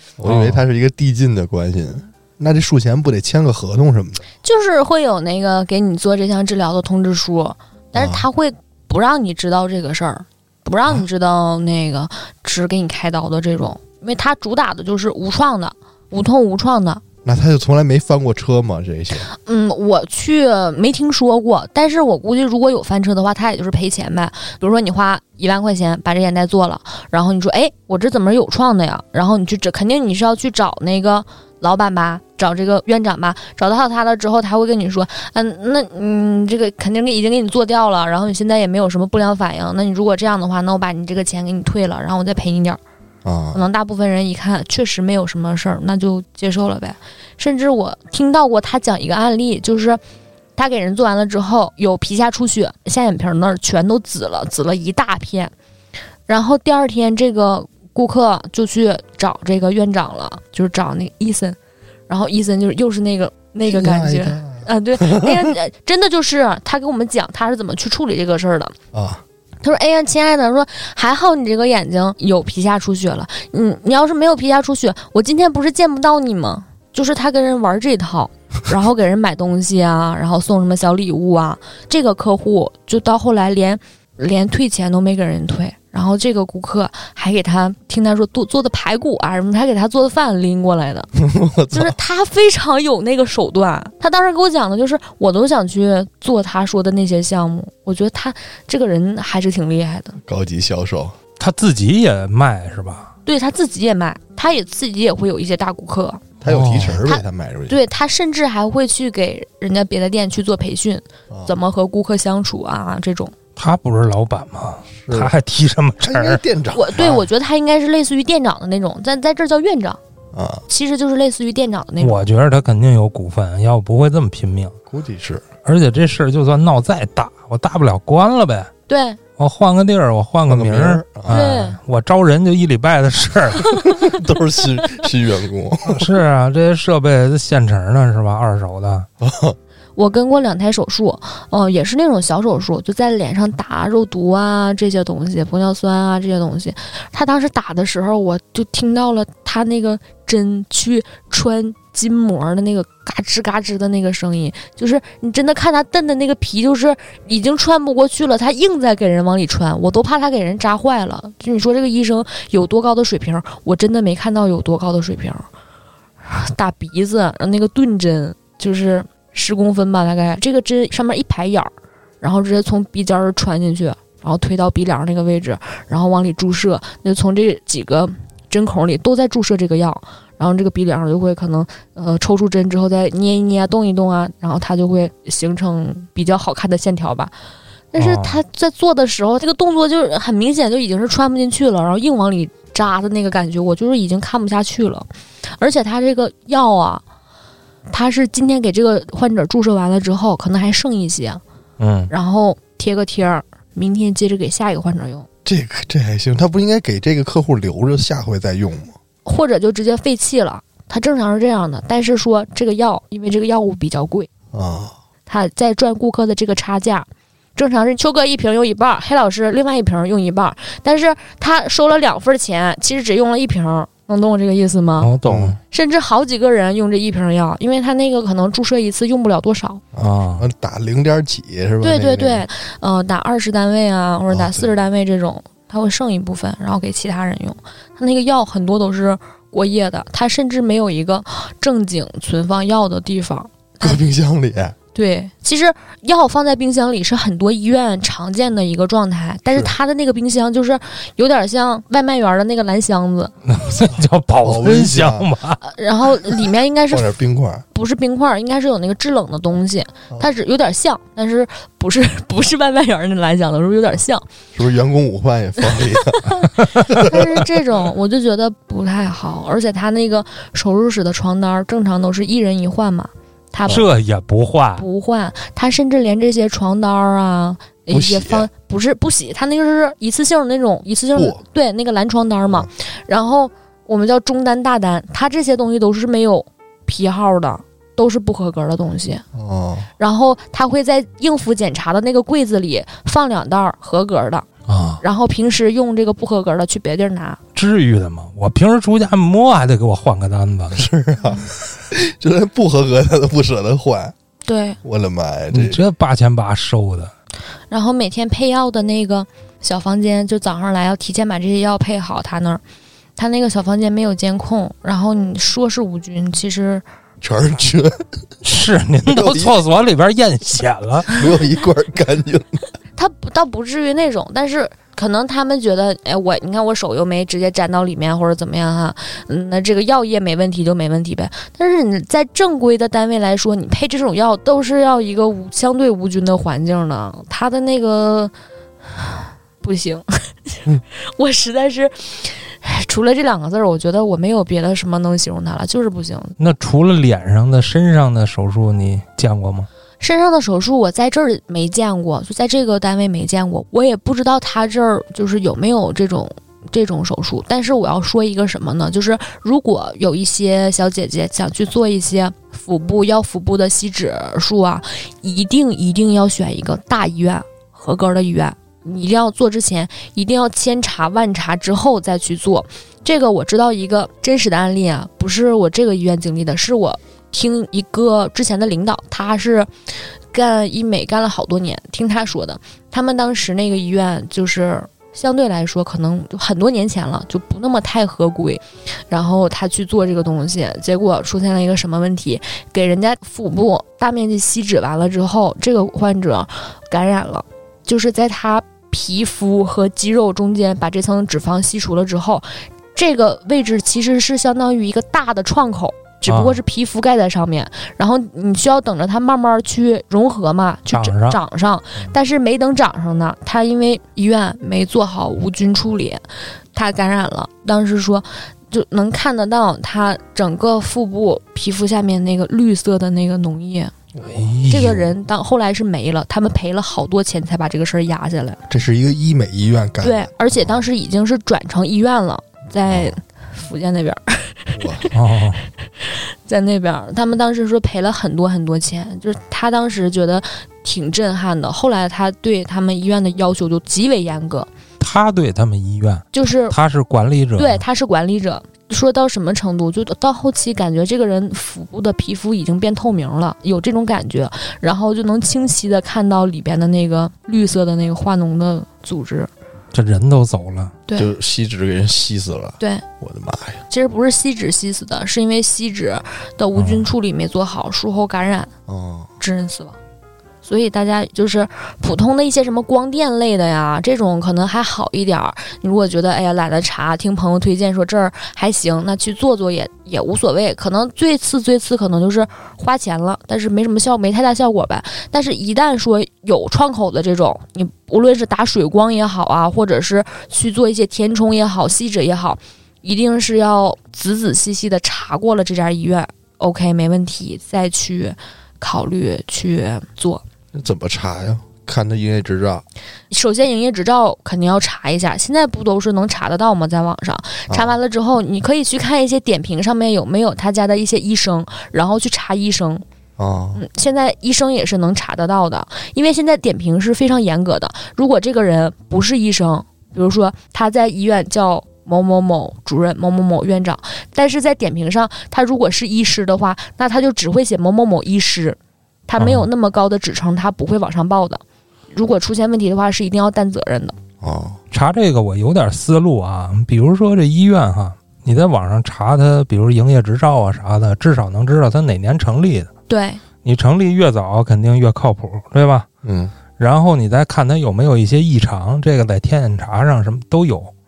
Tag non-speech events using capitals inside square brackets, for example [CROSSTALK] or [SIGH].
我哦以为它是一个递进的关系。那这术前不得签个合同什么的？就是会有那个给你做这项治疗的通知书，但是他会不让你知道这个事儿，不让你知道那个只给你开刀的这种，因为他主打的就是无创的、无痛无创的。那他就从来没翻过车吗？这些嗯，我去没听说过，但是我估计如果有翻车的话，他也就是赔钱呗。比如说你花一万块钱把这眼袋做了，然后你说，哎，我这怎么是有创的呀？然后你去找，肯定你是要去找那个老板吧，找这个院长吧，找到他了之后，他会跟你说，嗯，那嗯，这个肯定已经给你做掉了，然后你现在也没有什么不良反应，那你如果这样的话，那我把你这个钱给你退了，然后我再赔你点儿。啊可，能大部分人一看确实没有什么事儿，那就接受了呗。甚至我听到过他讲一个案例，就是他给人做完了之后，有皮下出血，下眼皮儿那儿全都紫了，紫了一大片。然后第二天，这个顾客就去找这个院长了，就是找那个医生，然后医生就是又是那个 [LAUGHS] 那个感觉，啊，对，那个真的就是他给我们讲他是怎么去处理这个事儿的。啊，他说：“哎呀，亲爱的，说还好你这个眼睛有皮下出血了。嗯，你要是没有皮下出血，我今天不是见不到你吗？就是他跟人玩这套，然后给人买东西啊，然后送什么小礼物啊。这个客户就到后来连连退钱都没给人退，然后这个顾客还给他听他说做做的排骨啊什么，还给他做的饭拎过来的。” [LAUGHS] 我操就是他非常有那个手段。他当时给我讲的就是，我都想去做他说的那些项目。我觉得他这个人还是挺厉害的，高级销售，他自己也卖是吧？对他自己也卖，他也自己也会有一些大顾客，他有提成儿哦呗，他他卖出去，对他甚至还会去给人家别的店去做培训，啊怎么和顾客相处啊这种。他不是老板吗？是他还提什么他成应该是儿？店长啊吧，我对我觉得他应该是类似于店长的那种，在在这儿叫院长，啊，其实就是类似于店长的那种。我觉得他肯定有股份，要不会这么拼命。估计是而且这事儿就算闹再大，我大不了关了呗。对，我换个地儿，我换个名儿，啊，哎，我招人就一礼拜的事儿。都 [LAUGHS] 是新新员工，是啊，这些设备现成的是吧？二手的，我跟过两台手术，哦、也是那种小手术，就在脸上打肉毒啊这些东西，玻尿酸啊这些东西。他当时打的时候，我就听到了他那个针去穿筋膜的那个嘎吱嘎吱的那个声音，就是你真的看他蹬的那个皮，就是已经穿不过去了，他硬在给人往里穿，我都怕他给人扎坏了。就你说这个医生有多高的水平，我真的没看到有多高的水平。打鼻子，然后那个钝针就是十公分吧，大概这个针上面一排眼儿，然后直接从鼻尖儿穿进去，然后推到鼻梁那个位置，然后往里注射，那从这几个针孔里都在注射这个药，然后这个鼻梁就会可能呃抽出针之后再捏一捏啊，动一动啊，然后它就会形成比较好看的线条吧。但是哦他在做的时候，这个动作就是很明显，就已经是穿不进去了，然后硬往里扎的那个感觉，我就是已经看不下去了。而且他这个药啊，他是今天给这个患者注射完了之后，可能还剩一些，嗯，然后贴个贴儿，明天接着给下一个患者用，这个这还行，他不应该给这个客户留着下回再用吗？或者就直接废弃了。他正常是这样的，但是说这个药，因为这个药物比较贵，啊，他在赚顾客的这个差价。正常是秋哥一瓶用一半儿，黑老师另外一瓶用一半儿，但是他收了两份钱，其实只用了一瓶儿，能懂我这个意思吗？我懂嗯甚至好几个人用这一瓶药，因为他那个可能注射一次用不了多少。啊 [LAUGHS] 啊，打零点几是吧？对那对个对，，呃，打二十单位啊，或者哦打对四十单位这种，他会剩一部分，然后给其他人用。他那个药很多都是过夜的，他甚至没有一个正经存放药的地方。那个搁冰箱里，对，其实药放在冰箱里是很多医院常见的一个状态，但是是它的那个冰箱就是有点像外卖员的那个蓝箱子，这叫保温箱吧？呃然后里面应该是放点冰块儿，不是冰块儿，应该是有那个制冷的东西，它只有点像，但是不是 [LAUGHS] 不是外卖员儿那蓝箱子，是有点像，是不是员工午饭也放了一个？ [LAUGHS] [LAUGHS] 但是这种我就觉得不太好，而且它那个手术室的床单儿正常都是一人一换嘛，它不这也不换，不换，他甚至连这些床单儿啊不洗也放不是不洗，他那个是一次性的那种一次性布对那个蓝床单儿嘛，嗯然后我们叫中单大单，它这些东西都是没有批号的，都是不合格的东西。哦，然后他会在应付检查的那个柜子里放两袋儿合格的，啊，然后平时用这个不合格的去别地儿拿。至于的吗？我平时出去按摩还得给我换个单子，这连不合格的都不舍得换，对，我的妈呀！你这这八千八收的，然后每天配药的那个小房间，就早上来要提前把这些药配好，他那儿，他那个小房间没有监控，然后你说是无菌，其实全是菌， [LAUGHS] 是您都厕所里边验血了， [LAUGHS] 没有一罐儿干净。他不倒不至于那种，但是可能他们觉得，哎，我你看我手又没直接沾到里面或者怎么样哈、嗯，那这个药液没问题就没问题呗。但是你在正规的单位来说，你配这种药都是要一个无相对无菌的环境的，他的那个不行，我实在是。唉除了这两个字儿，我觉得我没有别的什么能形容它了，就是不行。 [LAUGHS] 那除了脸上的、身上的手术，你见过吗？身上的手术我在这儿没见过，就在这个单位没见过，我也不知道他这儿就是有没有这种。这种手术，但是我要说一个什么呢？就是如果有一些小姐姐想去做一些腹部腰腹部的吸脂术啊，一定一定要选一个大医院合格的医院，你一定要做之前一定要千查万查之后再去做。这个我知道一个真实的案例啊，不是我这个医院经历的，是我听一个之前的领导，他是干医美干了好多年，听他说的，他们当时那个医院就是。相对来说，可能就很多年前了，就不那么太合规。然后他去做这个东西，结果出现了一个什么问题？给人家腹部大面积吸脂完了之后，这个患者感染了，就是在他皮肤和肌肉中间把这层脂肪吸除了之后，这个位置其实是相当于一个大的创口，只不过啊是皮肤盖在上面。然后你需要等着它慢慢去融合嘛，去长上嗯长上。但是没等长上呢，它因为医院没做好无菌处理，它感染了。当时说。就能看得到它整个腹部皮肤下面那个绿色的那个脓液，哎这个人当后来是没了，他们赔了好多钱才把这个事儿压下来。 [LAUGHS] 这是一个医美医院哎干对的，，而且当时已经是转成医院了，在福建那边儿，哇哦，在那边儿，他们当时说赔了很多很多钱，就是他当时觉得挺震撼的。后来他对他们医院的要求就极为严格，他对他们医院，就是他是管理者，对，他是管理者。说到什么程度，就到后期感觉这个人腹部的皮肤已经变透明了，有这种感觉，然后就能清晰的看到里边的那个绿色的那个化脓的组织。这人都走了，对就吸脂给人吸死了。对，我的妈呀！其实不是吸脂吸死的，是因为吸脂的无菌处理没做好，术后感染哦，致人死亡。所以大家就是普通的一些什么光电类的呀，这种可能还好一点儿。你如果觉得哎呀懒得查，听朋友推荐说这儿还行，那去做做也也无所谓。可能最次最次可能就是花钱了，但是没什么效，没太大效果呗。但是，一旦说有创口的这种，你无论是打水光也好啊，或者是去做一些填充也好、吸脂也好，一定是要仔仔细细的查过了这家医院，OK 没问题，再去考虑去做。那怎么查呀？看他营业执照，首先，营业执照肯定要查一下，现在不都是能查得到吗？在网上查完了，了之后，你可以去看一些点评上面有没有他家的一些医生，然后去查医生。啊，嗯，现在医生也是能查得到的，因为现在点评是非常严格的。如果这个人不是医生，比如说他在医院叫某某某主任、某某某院长，但是在点评上他如果是医师的话，那他就只会写某某某医师，他没有哦那么高的职称，他不会往上报的。如果出现问题的话，是一定要担责任的。哦，查这个我有点思路啊，比如说这医院哈，你在网上查它，比如营业执照啊啥的，至少能知道它哪年成立的。对，你成立越早肯定越靠谱，对吧？嗯，然后你再看它有没有一些异常，这个在天眼查上什么都有。